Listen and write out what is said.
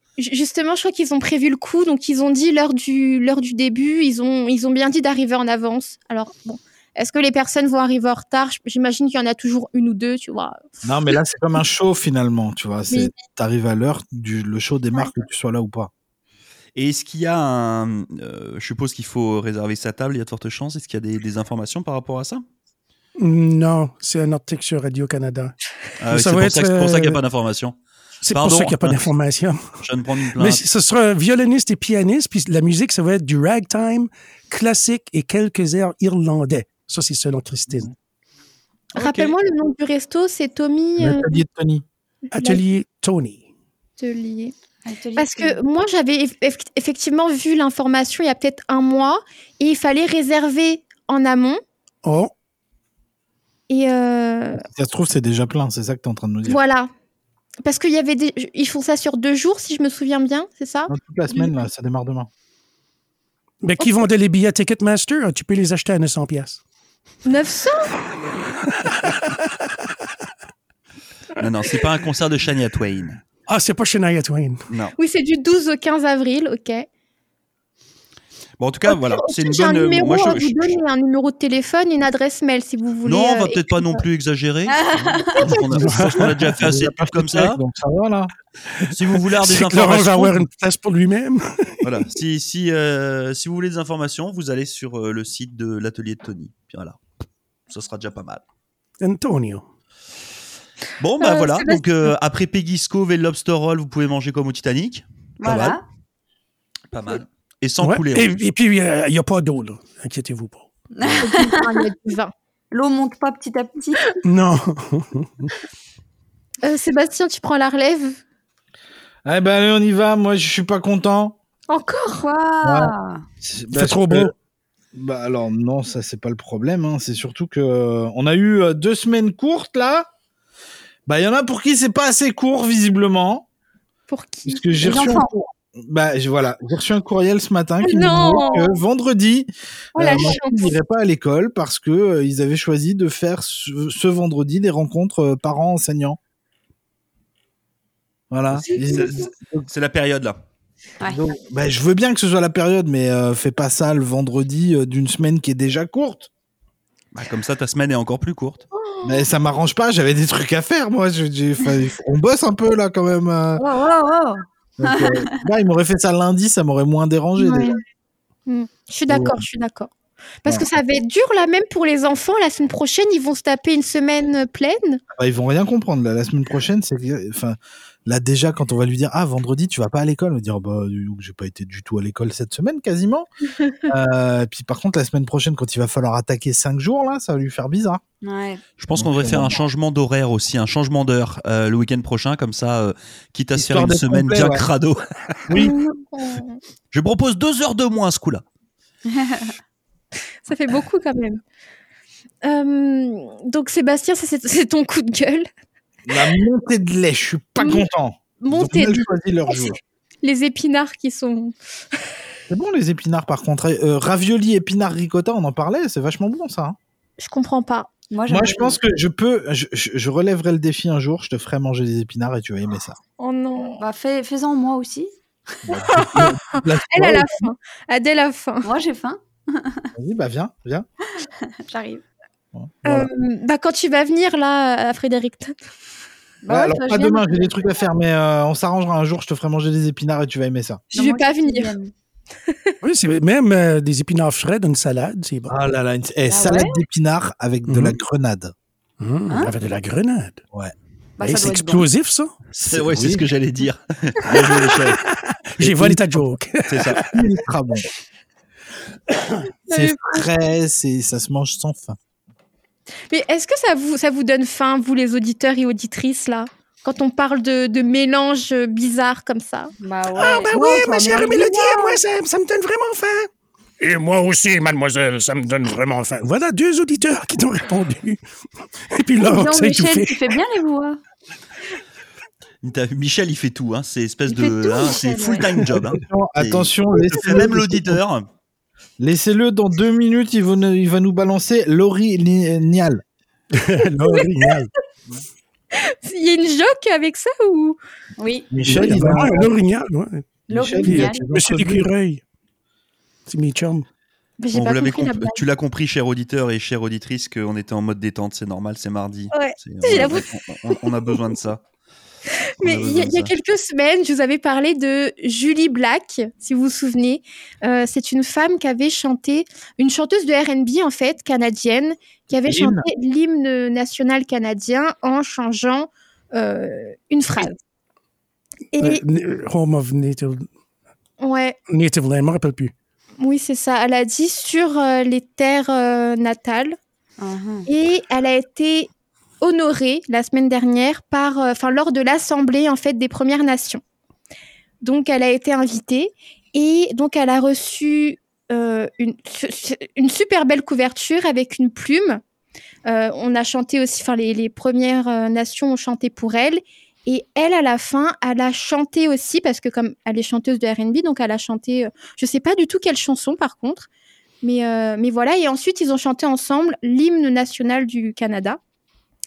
Ju- Justement, je crois qu'ils ont prévu le coup, donc ils ont dit l'heure du l'heure du début, ils ont ils ont bien dit d'arriver en avance. Alors bon, est-ce que les personnes vont arriver en retard J- J'imagine qu'il y en a toujours une ou deux, tu vois. Non, mais là, c'est comme un show finalement, tu vois. Oui. c'est T'arrives à l'heure, du- le show démarre que tu sois là ou pas. Et est-ce qu'il y a un. euh, je suppose qu'il faut réserver sa table, il y a de fortes chances. Est-ce qu'il y a des, des informations par rapport à ça Non, c'est un article sur Radio-Canada. Ah oui, Ça C'est va pour être, ça que- c'est pour ça qu'il n'y euh, a pas d'informations. C'est pour Pardon. ça qu'il n'y a pas d'information. Je viens de prendre une Mais plainte. c- ce sera un violoniste et pianiste, puis la musique, ça va être du ragtime, classique et quelques airs irlandais. Ça, c'est selon Christine. Ok. Rappelle-moi le nom du resto, c'est Tommy euh, L'atelier de Tony. Mm-hmm. Atelier Tony. Atelier. Atelier Parce que Titanic. moi, j'avais eff- eff- effectivement vu l'information il y a peut-être un mois et il fallait réserver en amont. Oh, Et euh, Si ça se trouve, c'est déjà plein, c'est ça que t'es en train de nous dire. voilà. Parce qu'il y avait des... Ils font ça sur deux jours, si je me souviens bien, c'est ça Non, toute la semaine, là, ça démarre demain. Mais qui vendait les billets à Ticketmaster, ah, tu peux les acheter à 900 pièces. 900 Non, non, c'est pas un concert de Shania Twain. Ah, c'est pas Shania Twain. Non. Oui, c'est du 12 au 15 avril, ok. Bon, en tout cas, voilà. Au C'est pire, une j'ai bonne. euh, un numéro moi, à je- vous je- donner, un numéro de téléphone et une adresse mail si vous voulez. Non, on euh, va peut-être pas non plus exagérer. je pense qu'on a, je pense qu'on a déjà fait assez de trucs comme ça. Donc ça va, là. Si vous voulez avoir C'est des que Laurent va avoir informations, une place pour lui-même. voilà. Si si euh, si vous voulez des informations, vous allez sur euh, le site de l'atelier de Tony. Puis voilà, ça sera déjà pas mal. Antonio. Bon bah Euh, voilà. Sébastien. Donc euh, après Peggy Scove et le Lobster Roll, vous pouvez manger comme au Titanic. Voilà. Pas mal. Et sans hein. Ouais. couler. en plus. Et, et puis, il n'y a pas d'eau, là. Inquiétez-vous pas. Il y a du vin. L'eau monte pas petit à petit. Non. Euh, Sébastien, tu prends la relève Eh ben allez, on y va. Moi, je suis pas content. Encore Quoi C'est fait trop Ben, que- beau. euh, Bah alors non, ça c'est pas le problème. hein. C'est surtout que euh, on a eu euh, deux semaines courtes là. Bah il y en a pour qui c'est pas assez court visiblement. Pour qui Parce que j'ai Les reçu, un... enfants. bah, j'ai- voilà, j'ai reçu un courriel ce matin qui Non. me disait que vendredi, Oh la ma chance. fille n'irait pas à l'école parce que euh, ils avaient choisi de faire ce, ce vendredi des rencontres euh, parents enseignants. Ah, Voilà. C'est- c'est- C'est la période là. Donc, bah, je veux bien que ce soit la période, mais euh, fais pas ça le vendredi euh, d'une semaine qui est déjà courte. Bah, comme ça, ta semaine est encore plus courte. Mais ça m'arrange pas, j'avais des trucs à faire, moi. Je- j'ai- enfin, il faut- on bosse un peu là quand même. euh. Wow, wow, wow. Donc, euh, là, il m'aurait fait ça lundi, ça m'aurait moins dérangé. Ouais. déjà. Mm. Je suis d'accord, Ouais. je suis d'accord. Parce que ça va être dur là, même pour les enfants. La semaine prochaine, ils vont se taper une semaine euh, pleine. Bah, ils vont rien comprendre. Là. La semaine prochaine, c'est que- enfin, là déjà quand on va lui dire ah vendredi tu vas pas à l'école, on va dire bah dis donc, j'ai pas été du tout à l'école cette semaine quasiment. Euh, puis par contre la semaine prochaine quand il va falloir attaquer cinq jours là, ça va lui faire bizarre. Ouais. Je pense qu'on Donc, devrait euh, faire un changement d'horaire aussi, un changement d'heure euh, le week-end prochain, comme ça, euh, quitte à se faire Histoire une d'être semaine complet, bien ouais. crado. Oui. Oh, Je propose deux heures de moins ce coup-là. Ça fait beaucoup quand même. Euh, donc Sébastien, ça, c'est c'est ton coup de gueule. La montée de lait, je suis pas Mm. content. Ils ont Montez mal choisi leur Merci. jour. les épinards qui sont. C'est bon les épinards par contre. Euh, ravioli épinards ricotta, on en parlait, c'est vachement bon ça. hein. Je comprends pas. Moi j'aimerais- je pense que je peux, je, je- je relèverai le défi un jour, je te ferai manger des épinards et tu vas aimer ça. Oh non. Bah, fais- fais-en moi aussi. Ah, eh Elle a la faim. Adèle a faim. Moi, j'ai faim. Vas-y, bah viens, viens. J'arrive. Voilà. Euh, bah, quand tu vas venir là à Frédéric, Bah Ouais, ouais, alors toi, pas je viens, demain, mais- j'ai des trucs à faire, mais euh, on s'arrangera un jour, je te ferai manger des épinards et tu vas aimer ça. je vais pas venir. Oui, c'est même euh, des épinards frais d'une salade, c'est bon. Ah là là, une... eh, Bah ouais salade d'épinards avec de Mhm. la grenade. Mmh, Hein? Avec de la grenade. Bah, Hey, ça doit c'est être bon. explosif, Ben, ça. C'est ouais, c'est oui. ce que j'allais dire. Bien joué, les chefs. J'ai volé ta joke. C'est ça. Ultra bon. c'est frais, c'est- ça se mange sans faim. Mais est-ce que ça vous, ça vous donne faim, vous les auditeurs et auditrices, là Quand on parle de, de mélanges euh, bizarres comme ça Bah ouais. Ah, Ah, ben moi, ça, me donne vraiment faim. Et moi aussi, mademoiselle, ça me donne vraiment faim. Voilà deux auditeurs qui t'ont répondu. Et puis là, on Non, s'est Michel, étouffé. tu fais bien les voix. T'as vu, Michel, il fait tout. Hein. C'est espèce Il de. fait tout, hein, Michel, c'est full-time job. Hein. Attention, C'est- attention, C'est laissez-le. même l'auditeur. Laissez-le dans deux minutes, il va nous, il va nous balancer Laurie Ni- Nial. L'orignal. Il y a une joque avec ça ou Oui. Michel, il va- Ouais, L'orignal, ouais. Michel, Puis, euh, L'orignal. Monsieur l'écureuil. C'est mes chums. Mais j'ai Bon, pas vous l'avez compris la comp- blague. Tu l'as compris, cher auditeur et chère auditrice, qu'on était en mode détente. C'est normal, c'est mardi. Ouais. C'est- J'ai on, on- on- on a besoin de ça. On Mais a il y, a- besoin de il y a ça. quelques semaines, je vous avais parlé de Julie Black, si vous vous souvenez. Euh, c'est une femme qui avait chanté, une chanteuse de RB en fait, canadienne, qui avait L'hymne. chanté l'hymne national canadien en changeant euh, une phrase. Et Euh, n- Home of Native, ouais, native Land, je me rappelle plus. Oui, c'est ça. Elle a dit sur euh, les terres euh, natales. Mhm. Et elle a été honorée la semaine dernière par, euh, enfin, lors de l'assemblée en fait des Premières Nations. Donc, elle a été invitée et donc elle a reçu euh, une, su- su- une super belle couverture avec une plume. Euh, on a chanté aussi, enfin, les, les Premières euh, Nations ont chanté pour elle. Et elle, à la fin, elle a chanté aussi, parce que comme elle est chanteuse de RB, donc elle a chanté, euh, je sais pas du tout quelle chanson par contre, mais, euh, mais voilà, et ensuite ils ont chanté ensemble l'hymne national du Canada.